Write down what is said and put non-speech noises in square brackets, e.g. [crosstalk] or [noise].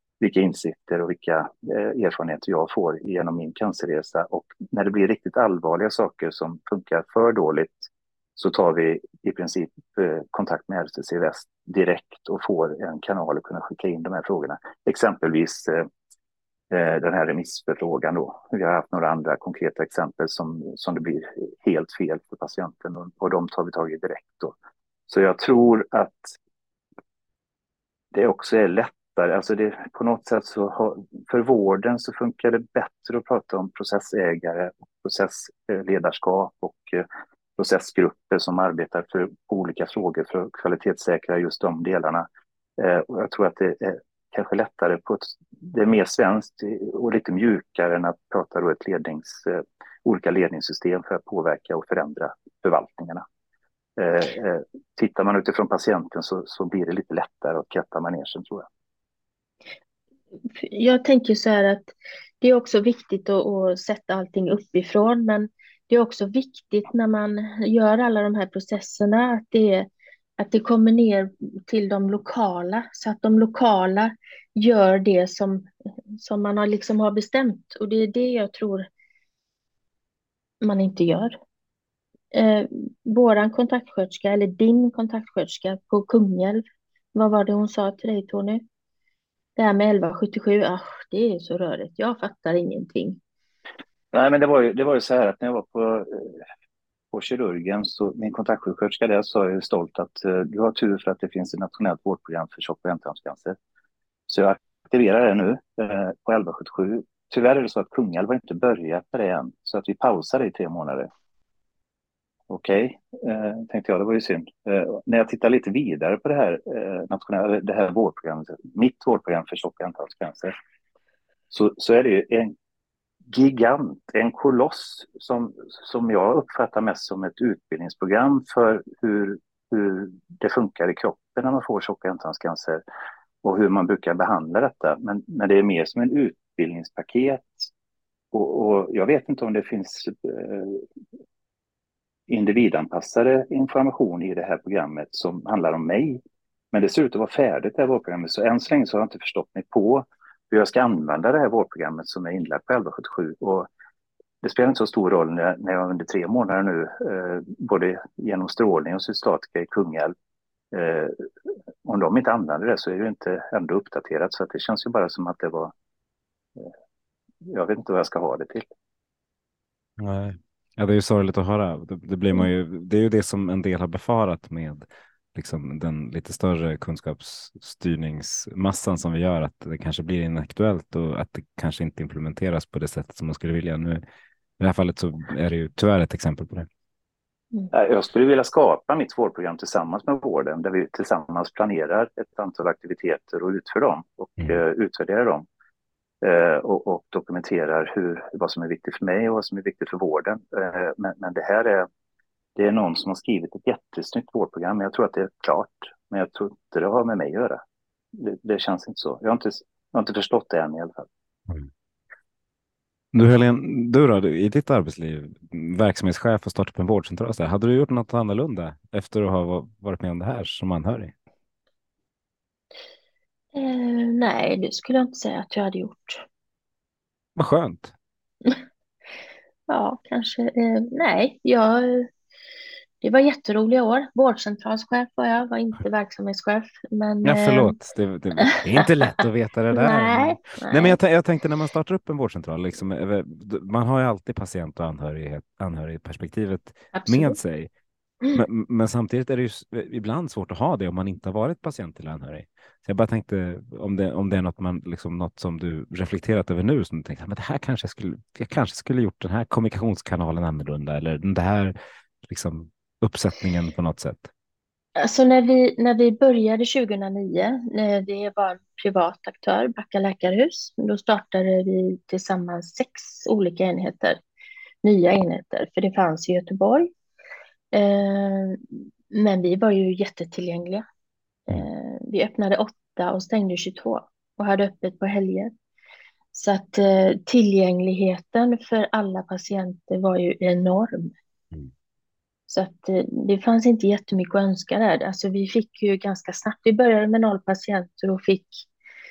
vilka insikter och vilka eh, erfarenheter jag får genom min cancerresa. Och när det blir riktigt allvarliga saker som funkar för dåligt så tar vi i princip eh, kontakt med RCC Väst direkt och får en kanal att kunna skicka in de här frågorna. Exempelvis eh, eh, den här remissförfrågan då. Vi har haft några andra konkreta exempel som, som det blir helt fel för patienten och, och de tar vi tag i direkt då. Så jag tror att det också är lättare, alltså det, på något sätt så har, för vården så funkar det bättre att prata om processägare, och processledarskap och eh, processgrupper som arbetar för olika frågor för att kvalitetssäkra just de delarna. Eh, och jag tror att det är kanske lättare på ett, det är mer svenskt och lite mjukare än att prata då ett lednings, eh, olika ledningssystem för att påverka och förändra förvaltningarna. Eh, eh, tittar man utifrån patienten så, så blir det lite lättare att katta manegen tror jag. Jag tänker så här att det är också viktigt att, att sätta allting uppifrån men det är också viktigt när man gör alla de här processerna att det, att det kommer ner till de lokala så att de lokala gör det som, som man har, liksom har bestämt. Och det är det jag tror man inte gör. Eh, våran kontaktsköterska, eller din kontaktsköterska på Kungälv, vad var det hon sa till dig Tony? Det här med 1177, ach, det är så rörigt, jag fattar ingenting. Nej, men det var ju, det var ju så här att när jag var på, eh, på kirurgen, så min kontaktsjuksköterska där sa ju stolt att eh, du har tur för att det finns ett nationellt vårdprogram för tjock och ändtarmscancer. Så jag aktiverar det nu eh, på 1177. Tyvärr är det så att Kungälv har inte börjat med det än, så att vi pausar det i tre månader. Okej, okay, eh, tänkte jag, det var ju synd. Eh, när jag tittar lite vidare på det här nationella, det här vårdprogrammet, mitt vårdprogram för tjock och ändtarmscancer, så, så är det ju en gigant, en koloss som, som jag uppfattar mest som ett utbildningsprogram för hur, hur det funkar i kroppen när man får tjock ändtarmscancer och hur man brukar behandla detta. Men, men det är mer som en utbildningspaket. Och, och jag vet inte om det finns eh, individanpassade information i det här programmet som handlar om mig. Men det ser ut att vara färdigt det här vårdprogrammet, så än så länge så har jag inte förstått mig på hur jag ska använda det här vårdprogrammet som är inlagt på 1177. Och det spelar inte så stor roll när, när jag under tre månader nu, eh, både genom strålning och cystatika i Kungälv, eh, om de inte använder det så är det inte ändå uppdaterat. Så att det känns ju bara som att det var... Eh, jag vet inte vad jag ska ha det till. Nej. Ja, det är ju sorgligt att höra. Det, det, blir man ju, det är ju det som en del har befarat med liksom den lite större kunskapsstyrningsmassan som vi gör, att det kanske blir inaktuellt och att det kanske inte implementeras på det sättet som man skulle vilja. Nu, I det här fallet så är det ju tyvärr ett exempel på det. Mm. Jag skulle vilja skapa mitt vårdprogram tillsammans med vården där vi tillsammans planerar ett antal aktiviteter och utför dem och mm. uh, utvärderar dem. Uh, och, och, dokumenterar hur, vad som är viktigt för mig och vad som är viktigt för vården. Uh, men, men, det här är det är någon som har skrivit ett jättesnyggt vårdprogram. Jag tror att det är klart, men jag tror inte det har med mig att göra. Det, det känns inte så. Jag har inte, jag har inte förstått det än i alla fall. Mm. Du Helene, du då, i ditt arbetsliv, verksamhetschef och startat en vårdcentral, så hade du gjort något annorlunda efter att ha varit med om det här som anhörig? Eh, nej, det skulle jag inte säga att jag hade gjort. Vad skönt. [laughs] ja, kanske. Eh, nej, jag det var jätteroliga år. Vårdcentralschef var jag, var inte verksamhetschef. Men, ja, förlåt, det, det, det är inte lätt att veta det [laughs] där. nej, nej. men jag, jag, tänkte när man startar upp en vårdcentral, liksom, eh, man har ju alltid patient och anhörig, anhörigperspektivet Absolut. med sig. Mm. Men, men, samtidigt är det ju ibland svårt att ha det om man inte har varit patient eller anhörig. Så jag bara tänkte om det, om det är något, man, liksom, något som du reflekterat över nu, som du tänkte att det här kanske skulle, jag kanske skulle gjort den här kommunikationskanalen annorlunda eller den här liksom, uppsättningen på något sätt? Alltså när vi, när vi började 2009, när det var en privat aktör, Backa läkarhus, då startade vi tillsammans sex olika enheter, nya enheter, för det fanns i Göteborg. Eh, men vi var ju jättetillgängliga. Eh, vi öppnade åtta och stängde 22 och hade öppet på helger. Så att eh, tillgängligheten för alla patienter var ju enorm. Så att eh, det fanns inte jättemycket att önska där. Alltså vi fick ju ganska snabbt, vi började med noll patienter och fick